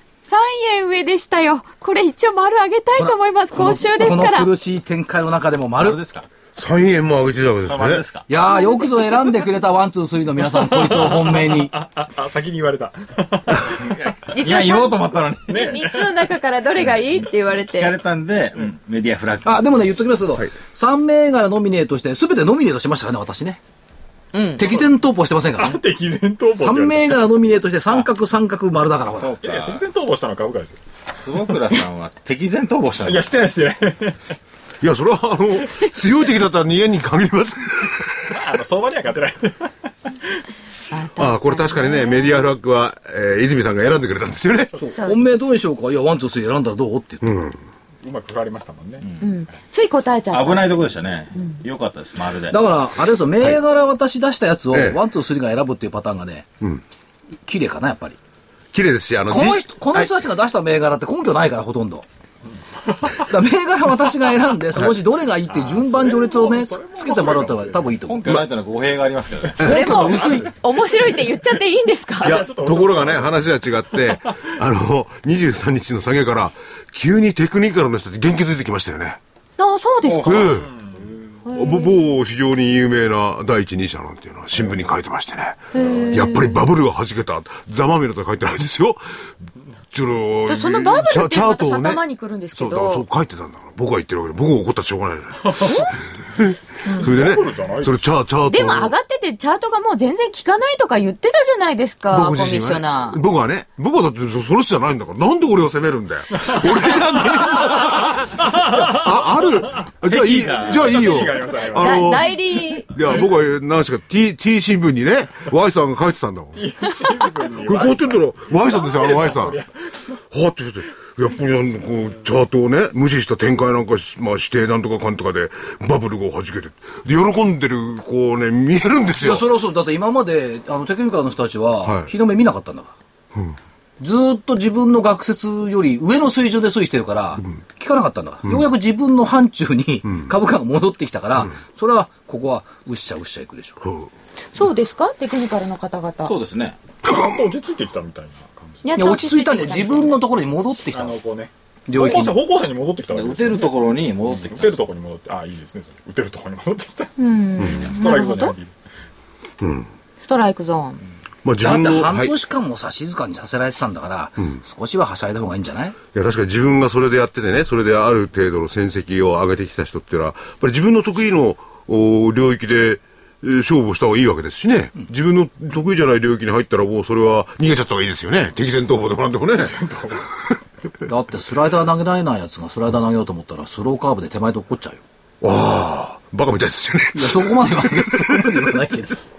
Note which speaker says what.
Speaker 1: 3円上でしたよ。これ一応丸上げたいと思います。今週ですか
Speaker 2: この
Speaker 1: ら
Speaker 2: 苦。しい展開の中でも
Speaker 3: あれ
Speaker 2: 丸。
Speaker 3: ですか
Speaker 4: 3円も上げてるわけです
Speaker 3: あれ
Speaker 4: ね。
Speaker 3: ですか
Speaker 2: いやー、よくぞ選んでくれたワン、ツー、スリーの皆さん、こいつを本命に。
Speaker 5: ああ、先に言われた。
Speaker 3: いや言おうと 思ったのに
Speaker 1: 3つの中からどれがいいって言われ
Speaker 3: 聞か
Speaker 1: て。
Speaker 3: れたんでメディアフラッグ
Speaker 2: あ、でもね、言っときますけど、3銘柄ノミネートして、すべてノミネートしましたからね、私ね。
Speaker 1: うん。
Speaker 2: 適前投稿してませんからね。
Speaker 5: 適前逃亡って言われ
Speaker 2: 3
Speaker 5: た
Speaker 2: 銘柄ノミネートして、三角三角丸だから、ほ
Speaker 3: そ
Speaker 2: ら。
Speaker 3: う
Speaker 5: いやいや、適
Speaker 3: か
Speaker 5: 前逃亡したのは株価ですよ。
Speaker 3: 坪倉さんは敵前逃亡したん
Speaker 5: い
Speaker 3: で
Speaker 5: や、
Speaker 3: す
Speaker 5: してないしてない。
Speaker 4: いや、それは、あの、強い敵だったら2円に限ります。
Speaker 5: あの、相場には勝てない。
Speaker 4: ああ、これ確かにね、メディアフラッグは、えー泉さんが選んでくれたんですよね。
Speaker 2: 本命どうにしようか。いや、ワン、ツー、スリー選んだらどうって言って。
Speaker 5: うまくかかりましたもんね。
Speaker 1: つい答えちゃった。
Speaker 3: 危ないとこでしたねよかったですまるで
Speaker 2: だから、あれですよ、銘柄私出したやつを、
Speaker 4: ええ
Speaker 2: ワン、ツー、スリーが選ぶっていうパターンがね、綺麗かな、やっぱり。
Speaker 4: 綺麗ですし、あの、
Speaker 2: この
Speaker 4: D-
Speaker 2: 人、この人たちが出した銘柄って根拠ないから、ほとんど。だから銘柄私が選んで、そのうちどれがいいっていう順番序列をね、
Speaker 5: それ
Speaker 2: つ
Speaker 5: も
Speaker 2: つけてもらった方が多分いいと思う
Speaker 3: 根。拠ないというのは語弊があります けどね
Speaker 2: 根拠が薄い。
Speaker 1: 面白いって言っちゃっていいんですか
Speaker 4: いや、ところがね、話は違って、あの、23日の下げから、急にテクニカルの人って元気づいてきましたよね。
Speaker 1: あそうですか。
Speaker 4: うん。ぼ某非常に有名な第一人者なんていうのは新聞に書いてましてね。やっぱりバブルが弾けた。ざまみろとは書いてないですよ。その
Speaker 1: そのバブルっていうのが私頭にくるんですけ
Speaker 4: そう、
Speaker 1: ど
Speaker 4: だからそう書いてたんだから。僕は言ってるわけで、僕が怒ったってしょうがないじゃない。それでね、それチャーチャート。
Speaker 1: でも上がっててチャートがもう全然効かないとか言ってたじゃないですか、コミ
Speaker 4: 僕
Speaker 1: ッ
Speaker 4: 自身
Speaker 1: ショ
Speaker 4: は
Speaker 1: ナ
Speaker 4: ね。
Speaker 1: ー。
Speaker 4: 僕はね、僕はだってそその人じゃないんだから、なんで俺を責めるんだよ。俺じゃねえ。あ、ある。じゃあいい、じゃあいいよ
Speaker 5: 敵意がありましたね。今
Speaker 4: あ
Speaker 1: だ
Speaker 4: の、
Speaker 1: 代理、
Speaker 4: いや、僕は、何しか T、T 新聞にね、Y さんが書いてたんだもん。これこうやってんだろ、Y さんですよ、あの Y さん。はぁって言って、やっぱりなんかこう、チャートをね、無視した展開なんかし、まあ指定なんとかかんとかで、バブルが弾けて、で喜んでる、こうね、見えるんです
Speaker 2: いや、
Speaker 4: よ。
Speaker 2: それはそう。だって今まで、あの、テクニカルの人たちは
Speaker 4: は、い
Speaker 2: 日の目見なかったんだから。ずーっと自分の学説より上の水準で推移してるから、聞かなかったんだから。ようやく自分の範疇に株価が戻ってきたから、それは、ここは、うっしゃうっしゃいくでしょ。
Speaker 4: うん
Speaker 1: そうですかテクニカルの方々。
Speaker 3: そうですね
Speaker 5: っと落ち着いてきたみたいな感じ。
Speaker 1: やっ
Speaker 2: い
Speaker 1: と
Speaker 2: や落ち着いたんで
Speaker 1: 落
Speaker 2: 自分のところに戻ってきた
Speaker 5: あ
Speaker 2: の
Speaker 5: の、こうね、
Speaker 2: 領域
Speaker 5: 方向性、
Speaker 2: に
Speaker 5: 方向性に戻ってきたわけ
Speaker 3: 打
Speaker 5: です
Speaker 3: て
Speaker 5: よ
Speaker 3: るところに戻ってき
Speaker 5: 打
Speaker 3: た
Speaker 5: てるとこに戻って、あ、いいですね。それ打てるとこに戻ってきた。
Speaker 1: うん
Speaker 5: スト
Speaker 1: な
Speaker 5: ライ
Speaker 1: る
Speaker 5: ク
Speaker 1: ほ
Speaker 5: ゾーンに
Speaker 1: ど
Speaker 5: 入る。
Speaker 1: ストライクゾーン
Speaker 4: まあ自
Speaker 2: だっ
Speaker 4: 分
Speaker 2: て
Speaker 4: の、は
Speaker 2: 半
Speaker 4: い。い
Speaker 2: 年間もさ静かにさせられてたんだから、少しははしゃいだ方がいいんじゃない
Speaker 4: や、確かに自分がそれでやっててね、それである程度の戦績を上げてきた人っていうのは、やっぱり自分の得意のお領域で、えー勝負した方がいいわけですしね、自分の得意じゃない領域に入ったらもうそれは逃げちゃった方がいいですよね。敵戦闘法でもなんで もね。
Speaker 2: だってスライダー投げられないやつがスライダー投げようと思ったらスローカーブで手前で落っこっちゃうよ
Speaker 4: ああ、バカみたいですよね。
Speaker 2: いやそこまでは言わないけど